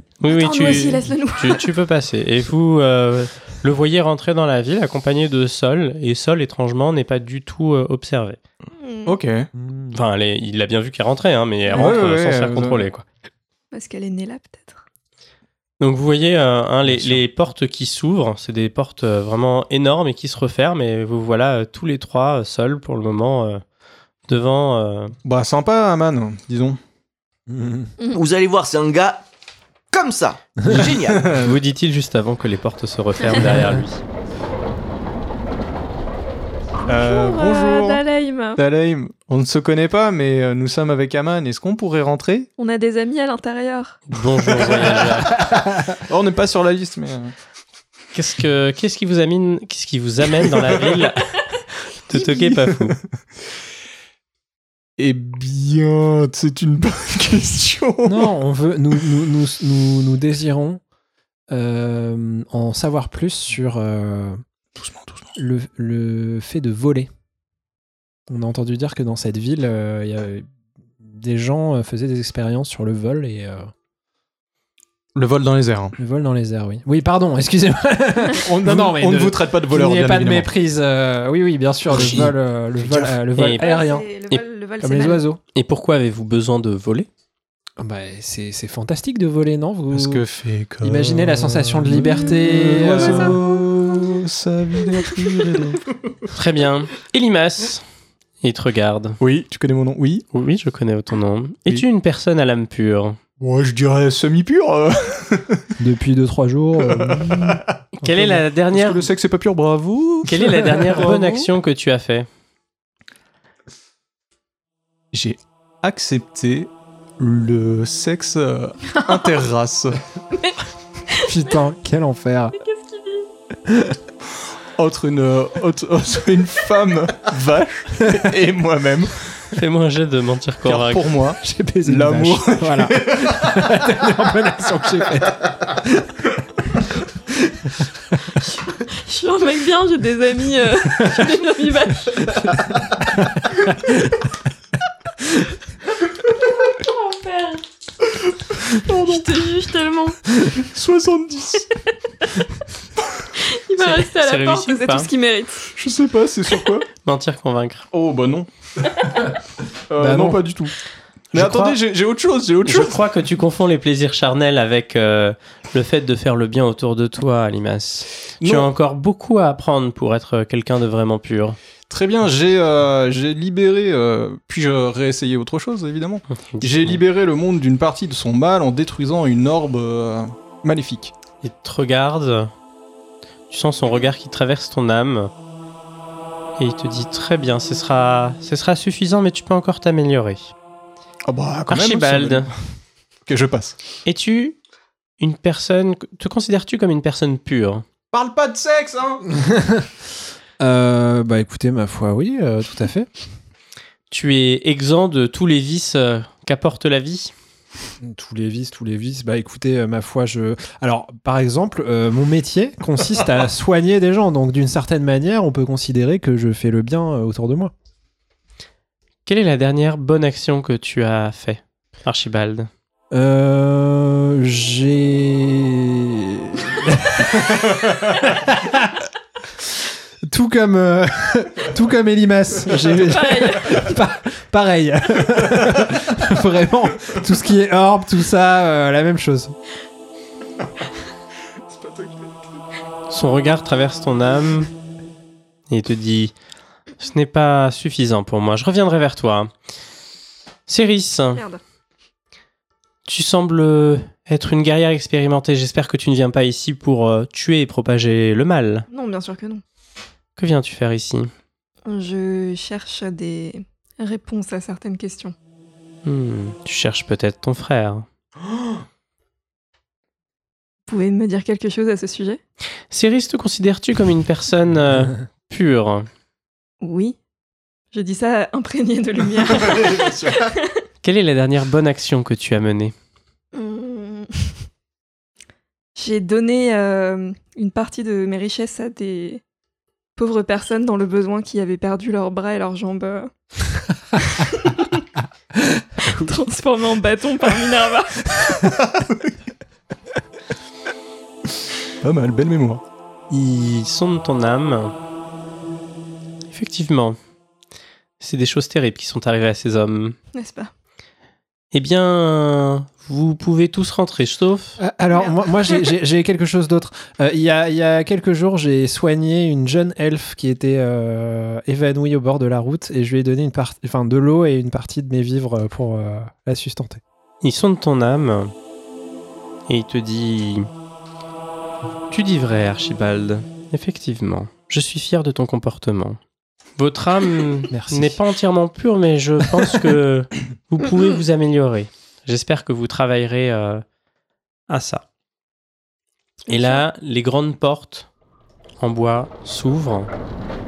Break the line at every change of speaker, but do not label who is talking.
Oui, oui,
Attends,
tu,
nous aussi, laisse-le nous.
tu, tu peux passer. Et vous euh, le voyez rentrer dans la ville accompagné de Sol, et Sol, étrangement, n'est pas du tout euh, observé.
Hmm.
Ok.
Enfin, elle est- il l'a bien vu qu'elle rentrait, hein, mais elle rentre
Ouais, ouais,
euh, sans
ouais,
se faire
vous-
contrôler, quoi.
Parce qu'elle est née là, peut-être.
Donc vous voyez euh, hein, les,
Bien sûr.
les portes qui s'ouvrent, c'est des portes euh, vraiment énormes et qui se referment et vous voilà euh, tous les trois euh, seuls pour le moment euh, devant... euh,
Bah sympa, Aman, disons.
Vous allez voir, c'est un gars comme ça. Génial.
Euh, vous dit-il juste avant que les portes se referment derrière lui.
Euh,
euh,
bonjour.
Dalaïm.
Dalaïm, on ne se connaît pas, mais euh, nous sommes avec Aman. Est-ce qu'on pourrait rentrer
On a des amis à l'intérieur.
Bonjour voyageur.
Oh, On n'est pas sur la liste, mais. euh,
Qu'est-ce, que, qu'est-ce, qui vous amène, qu'est-ce qui vous amène dans la ville de Tokepafou
Eh bien, c'est une bonne question.
Non, on veut, nous, nous, nous, nous, nous désirons euh, en savoir plus sur euh,
Doucement, doucement.
le, le fait de voler. On a entendu dire que dans cette ville, euh, il y a- des gens euh, faisaient des expériences sur le vol et euh,
Le vol dans les airs. hein.
le vol dans les airs, oui. Oui, pardon, excusez-moi.
On,
Non,
vous-
non, mais
on ne
ne-
vous traite pas de
Il
voleur,
n'y a
bien
pas de
évidemment.
méprise. euh, oui, oui, bien sûr,
Archi.
le vol, euh, le vol, euh, le vol
Et-
aérien,
Ouais, Eh ben, c'est- Le vol, le vol,
comme
c'est
les
mal.
oiseaux.
Et pourquoi avez-vous besoin de voler
Ah Bah, c'est c'est fantastique de voler, non vous...
Parce que fait que.
Imaginez la sensation de liberté,
Le
euh,
oiseau, sa vie d'être-
Très bien. Elimas, il te regarde.
Oui, tu connais mon nom. Oui.
Oui, je connais ton nom. Es-tu une personne à l'âme pure
Moi, je dirais semi-pur. euh.
Depuis 2-3 jours. euh,
Quelle est la
Parce
dernière
que le sexe est pas pur, bravo.
Quelle est la dernière
Bravo.
bonne action que tu as fait
J'ai accepté le sexe euh, interrace.
Putain, quel enfer.
entre une, euh, entre- entre une femme vache et moi-même.
Fais-moi un jet de mentir
Car
correct.
pour moi,
J'ai baisé une
L'amour.
vache. Voilà. La dernière bonne action que j'ai faite.
Je suis un mec bien, j'ai des amis. euh, j'ai des amis vaches. Enfer. Je te juge tellement.
70
Il va
C'est-
rester à
c'est
la porte,
réussi ou
c'est
pas
tout ce qu'il mérite.
Je sais pas, c'est sur quoi
Mentir, convaincre.
Oh bah non. Euh,
Bah
non.
non.
pas du tout. Mais
Je
attendez,
crois-
j'ai- j'ai autre chose, j'ai autre
Je
chose.
crois que tu confonds les plaisirs charnels avec euh, le fait de faire le bien autour de toi, Limas. Tu
Non.
as encore beaucoup à apprendre pour être quelqu'un de vraiment pur.
Très bien, j'ai euh, j'ai libéré, euh, puis-je réessayer autre chose évidemment J'ai libéré le monde d'une partie de son mal en détruisant une orbe euh, maléfique.
Il te regarde. Tu sens son regard qui traverse ton âme. Et il te dit très bien, ce sera, ce sera suffisant, mais tu peux encore t'améliorer.
Ah bah quand même,
Archibald,
ça- Ok, je passe.
es-tu une personne. Te considères-tu comme une personne pure
Parle pas de sexe, hein
Euh, bah écoutez, ma foi, oui, euh, tout à fait.
Tu es exempt de tous les vices euh, qu'apporte la vie
Tous les vices, tous les vices. Bah écoutez, euh, ma foi, je. Alors, par exemple, euh, mon métier consiste à soigner des gens, donc d'une certaine manière, on peut considérer que je fais le bien euh, autour de moi.
Quelle est la dernière bonne action que tu as fait, Archibald
Euh. J'ai. tout comme. euh, tout comme Elimas. J'ai.
Pareil.
Pareil. Vraiment, tout ce qui est orbe, tout ça, euh, la même chose.
Son regard traverse ton âme et te dit Ce n'est pas suffisant pour moi, je reviendrai vers toi. Céris,
Merde.
tu sembles être une guerrière expérimentée, j'espère que tu ne viens pas ici pour euh, tuer et propager le mal.
Non, bien sûr que non.
Que viens-tu faire ici
Je cherche des réponses à certaines questions.
Hmm, Tu cherches peut-être ton frère.
Vous pouvez me dire quelque chose à ce sujet
Céris, te considères-tu comme une personne euh, pure
Oui. Je dis ça imprégné de lumière.
Quelle est la dernière bonne action que tu as menée
Hum. J'ai donné euh, une partie de mes richesses à des pauvres personnes dans le besoin qui avaient perdu leurs bras et leurs jambes. euh, transformées en bâton par Minerva.
Pas mal, belle mémoire.
Ils sondent ton âme. Effectivement, c'est des choses terribles qui sont arrivées à ces hommes.
N'est-ce pas
Eh bien, vous pouvez tous rentrer, sauf.
Euh, Alors,
Merde.
moi, moi, j'ai- j'ai j'ai quelque chose d'autre. Euh, Il y, a, il y a quelques jours, j'ai soigné une jeune elfe qui était euh, évanouie au bord de la route et je lui ai donné une partie, enfin, de l'eau et une partie de mes vivres euh, pour euh, la sustenter.
Ils sondent ton âme et il te dit Tu dis vrai, Archibald. Effectivement, je suis fier de ton comportement. Votre âme
Merci.
n'est pas entièrement pure, mais je pense que vous pouvez vous améliorer. J'espère que vous travaillerez euh, à ça. Et là, les grandes portes en bois s'ouvrent